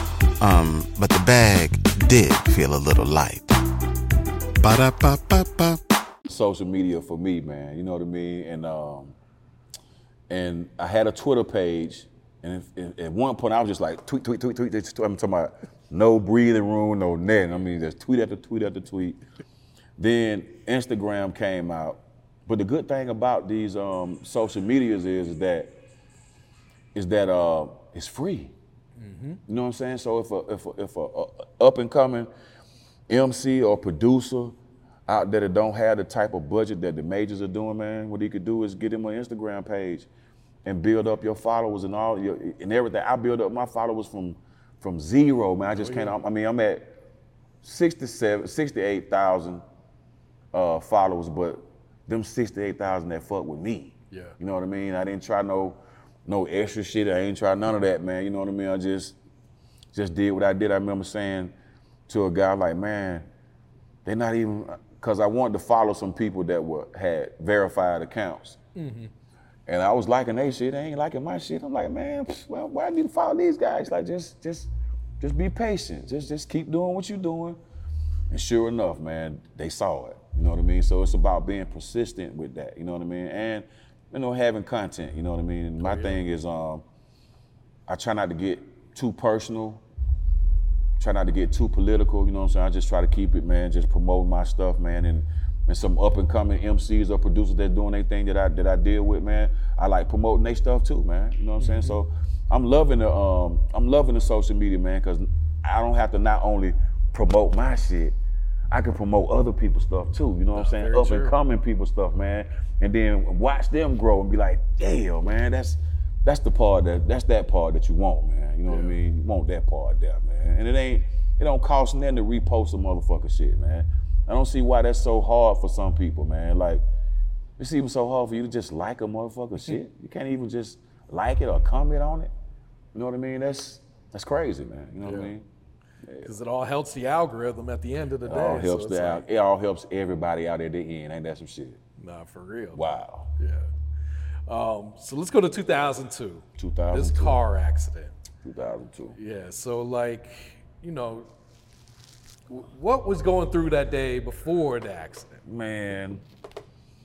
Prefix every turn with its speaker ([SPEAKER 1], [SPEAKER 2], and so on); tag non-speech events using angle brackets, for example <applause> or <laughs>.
[SPEAKER 1] Um, but the bag did feel a little light. Ba-da-ba-ba-ba.
[SPEAKER 2] social media for me, man. You know what I mean? And um, and I had a Twitter page, and at one point I was just like tweet, tweet, tweet. tweet, tweet. I'm talking about no breathing room, no net. I mean, just tweet after tweet after tweet. Then Instagram came out. But the good thing about these um, social medias is, is that is that uh, it's free. You know what I'm saying? So if a if a, if a, a up and coming MC or producer out there that don't have the type of budget that the majors are doing, man, what he could do is get him an Instagram page and build up your followers and all your and everything. I build up my followers from from zero, man. I just can't. I mean, I'm at 67, 68,000 uh, followers, but them 68,000 that fuck with me.
[SPEAKER 3] Yeah.
[SPEAKER 2] You know what I mean? I didn't try no no extra shit. I ain't try none of that, man. You know what I mean? I just just did what I did. I remember saying to a guy like, man, they're not even because I wanted to follow some people that were had verified accounts. Mm-hmm. And I was liking their shit. They ain't liking my shit. I'm like, man, well, why do you follow these guys? Like, just, just, just be patient. Just, just keep doing what you're doing. And sure enough, man, they saw it. You know what I mean? So it's about being persistent with that. You know what I mean? And you know, having content. You know what I mean? And my thing is, um, I try not to get too personal. Try not to get too political. You know what I'm saying? I just try to keep it, man. Just promote my stuff, man. And and some up and coming MCs or producers that doing their thing that I that I deal with, man. I like promoting their stuff too, man. You know what I'm saying? So I'm loving the um I'm loving the social media, man, because I don't have to not only promote my shit, I can promote other people's stuff too. You know what I'm saying?
[SPEAKER 3] very
[SPEAKER 2] Up
[SPEAKER 3] true.
[SPEAKER 2] and coming people's stuff, man. And then watch them grow and be like, damn, man, that's that's the part that that's that part that you want, man. You know what I mean? You want that part there, man. And it ain't it don't cost nothing to repost some motherfucker shit, man. I don't see why that's so hard for some people, man. Like it's even so hard for you to just like a motherfucker <laughs> shit. You can't even just like it or comment on it. You know what I mean? That's that's crazy, man. You know what I
[SPEAKER 3] Yeah.
[SPEAKER 2] mean?
[SPEAKER 3] Because it all helps the algorithm at the end of the
[SPEAKER 2] It
[SPEAKER 3] day.
[SPEAKER 2] all helps
[SPEAKER 3] it's
[SPEAKER 2] the
[SPEAKER 3] like,
[SPEAKER 2] it all helps everybody out at the end. Ain't that some shit?
[SPEAKER 3] Nah, for real.
[SPEAKER 2] Wow.
[SPEAKER 3] Yeah. Um, so let's go to 2002.
[SPEAKER 2] 2002.
[SPEAKER 3] This car accident.
[SPEAKER 2] 2002.
[SPEAKER 3] Yeah. So like, you know, what was going through that day before the accident?
[SPEAKER 2] Man,